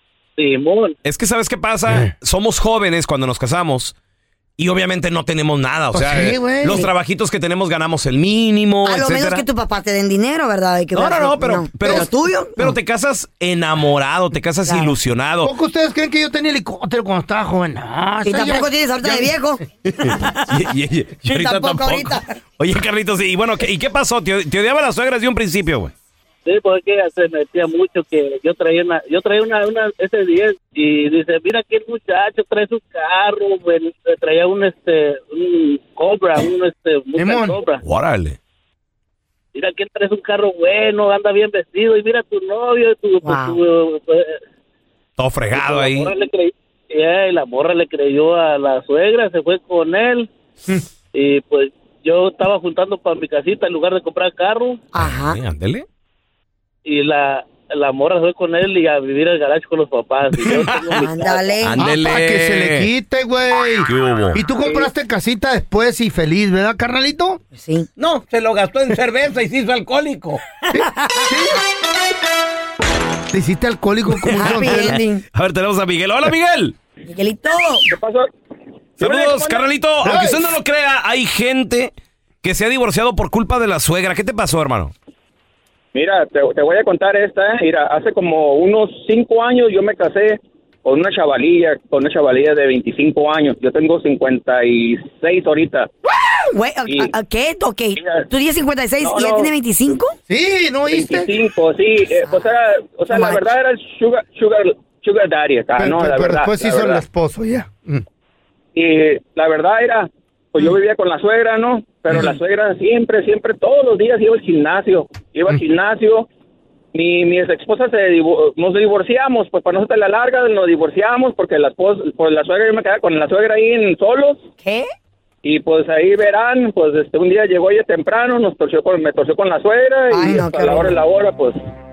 Es que sabes qué pasa, somos jóvenes cuando nos casamos y obviamente no tenemos nada, o Pues sea, sí, eh, güey. los trabajitos que tenemos ganamos el mínimo, A lo menos etcétera. que tu papá te den dinero, ¿verdad? Y que- No, no, no, pero, pero, tuyo. Pero te casas enamorado, te casas ilusionado. ¿Poco ustedes creen que yo tenía helicóptero cuando estaba joven? Ah, No, Y tampoco tienes ahorita de viejo. Y- y- y- y ahorita Tampoco tampoco. ahorita. Oye, Carlitos, y bueno, ¿qué- ¿y qué pasó? ¿Te, te odiaba la suegra desde un principio, güey? Sí, porque ella se metía mucho que yo traía una, yo traía una, una ese 10 y dice, mira aquel muchacho trae su carro, güey, traía un este, un Cobra, un este, un Cobra. Órale. Mira aquel trae un carro bueno, anda bien vestido y mira tu novio, tu, tu- Wow. tu- eh, Todo fregado ahí. morra le crey- eh, y la morra le creyó a la suegra, se fue con él Hmm. y pues yo estaba juntando para mi casita en lugar de comprar carro. Ajá. Sí, Eh, ándele. y la, la morra fue con él y a vivir al garage con los papás. Y yo tengo mi Ándale. Ah, para que se le quite, güey. ¿Qué hubo? Y tú compraste casita después y feliz, ¿verdad, carnalito? Sí. No, se lo gastó en cerveza y se hizo alcohólico. Te hiciste alcohólico como un doncella. A ver, tenemos a Miguel. ¡Hola, Miguel! Ah, Miguelito. ¿Qué pasó? Saludos, carnalito. Ey. Aunque usted no lo crea, hay gente que se ha divorciado por culpa de la suegra. ¿Qué te pasó, hermano? Mira, te, te voy a contar esta. ¿eh? Mira, hace como unos cinco años yo me casé con una chavalilla, con una chavalilla de 25 años. Yo tengo 56 ahorita. Güey, ¿a- a- a ¿Qué? Ok. ¿Tú tienes 56 No, y ella no. tiene 25? Sí, ¿no oíste? 25, sí. eh, o sea, o sea la verdad era el sugar, sugar, sugar daddy. acá, Pero, Ah, no, pero- la pero verdad. después la hizo el verdad. esposo, ya. Y la verdad era, pues yo vivía con la suegra, ¿no? Pero la suegra siempre, siempre, todos los días iba al gimnasio. Iba al gimnasio. Mi, mi ex esposa se divo- nos divorciamos, pues para no hacerte la larga, nos divorciamos porque la, espos- pues, la suegra, yo me quedaba con la suegra ahí en solos. ¿Qué? Y pues ahí verán, pues este, un día llegó ella temprano, nos torció con, me torció con la suegra y hasta la hora de la hora, pues